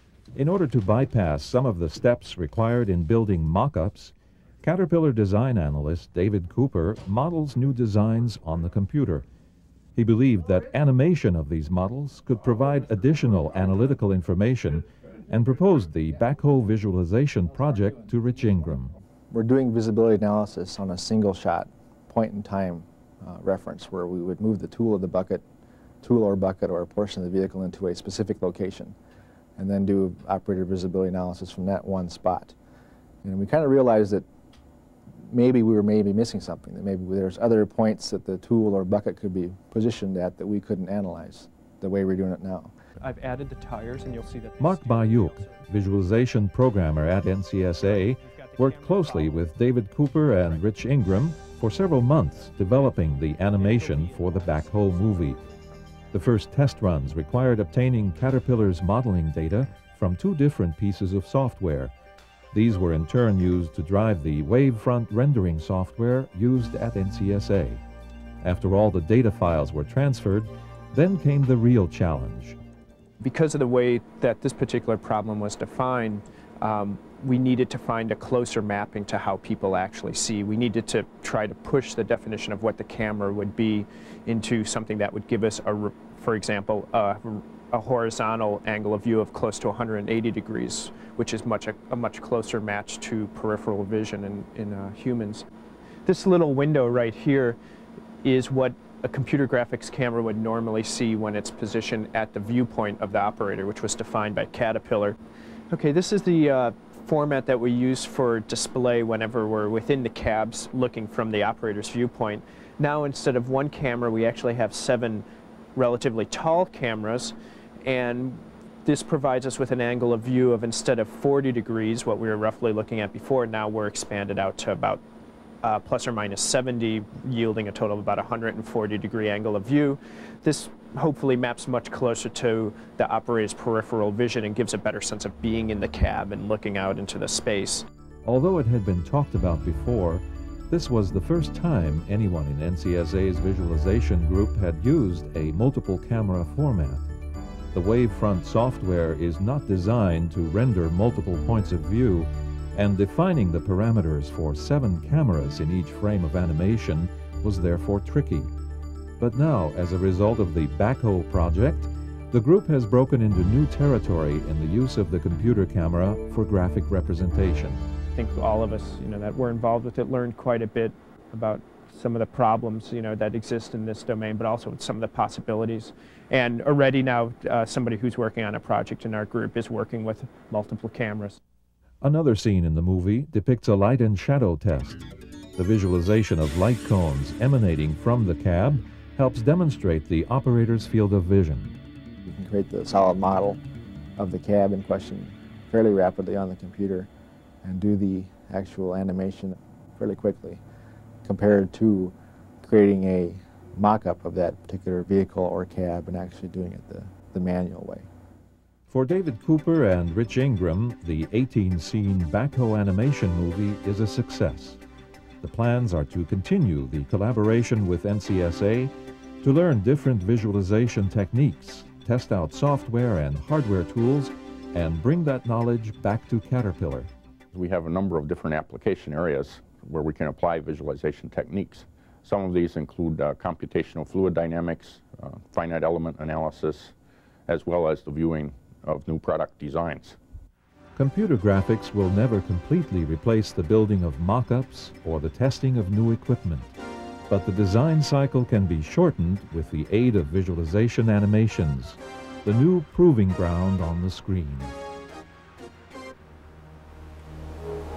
In order to bypass some of the steps required in building mock-ups, Caterpillar design analyst David Cooper models new designs on the computer. He believed that animation of these models could provide additional analytical information and proposed the backhoe visualization project to Rich Ingram we're doing visibility analysis on a single shot, point in time uh, reference where we would move the tool of the bucket, tool or bucket or a portion of the vehicle into a specific location and then do operator visibility analysis from that one spot. And we kind of realized that maybe we were maybe missing something, that maybe there's other points that the tool or bucket could be positioned at that we couldn't analyze the way we're doing it now. I've added the tires and you'll see that... Mark Bajuk, visualization programmer at NCSA, worked closely with David Cooper and Rich Ingram for several months developing the animation for the backhoe movie. The first test runs required obtaining Caterpillar's modeling data from two different pieces of software. These were in turn used to drive the wavefront rendering software used at NCSA. After all the data files were transferred, then came the real challenge. Because of the way that this particular problem was defined, um, we needed to find a closer mapping to how people actually see. We needed to try to push the definition of what the camera would be into something that would give us, a, for example, a, a horizontal angle of view of close to 180 degrees, which is much a, a much closer match to peripheral vision in, in uh, humans. This little window right here is what a computer graphics camera would normally see when it's positioned at the viewpoint of the operator, which was defined by Caterpillar. Okay, this is the uh, format that we use for display whenever we're within the cabs looking from the operator's viewpoint. Now instead of one camera we actually have seven relatively tall cameras and this provides us with an angle of view of instead of 40 degrees, what we were roughly looking at before, now we're expanded out to about uh, plus or minus 70, yielding a total of about 140 degree angle of view. This hopefully maps much closer to the operator's peripheral vision and gives a better sense of being in the cab and looking out into the space. Although it had been talked about before, This was the first time anyone in NCSA's visualization group had used a multiple camera format. The Wavefront software is not designed to render multiple points of view, and defining the parameters for seven cameras in each frame of animation was therefore tricky. But now, as a result of the Backhoe project, the group has broken into new territory in the use of the computer camera for graphic representation. I think all of us, you know, that were involved with it learned quite a bit about some of the problems, you know, that exist in this domain, but also some of the possibilities. And already now, uh, somebody who's working on a project in our group is working with multiple cameras. Another scene in the movie depicts a light and shadow test. The visualization of light cones emanating from the cab helps demonstrate the operator's field of vision. You can create the solid model of the cab in question fairly rapidly on the computer and do the actual animation fairly quickly compared to creating a mock-up of that particular vehicle or cab and actually doing it the, the manual way. For David Cooper and Rich Ingram, the 18-scene backhoe animation movie is a success. The plans are to continue the collaboration with NCSA to learn different visualization techniques, test out software and hardware tools, and bring that knowledge back to Caterpillar. We have a number of different application areas where we can apply visualization techniques. Some of these include uh, computational fluid dynamics, uh, finite element analysis, as well as the viewing of new product designs. Computer graphics will never completely replace the building of mock-ups or the testing of new equipment but the design cycle can be shortened with the aid of visualization animations, the new proving ground on the screen.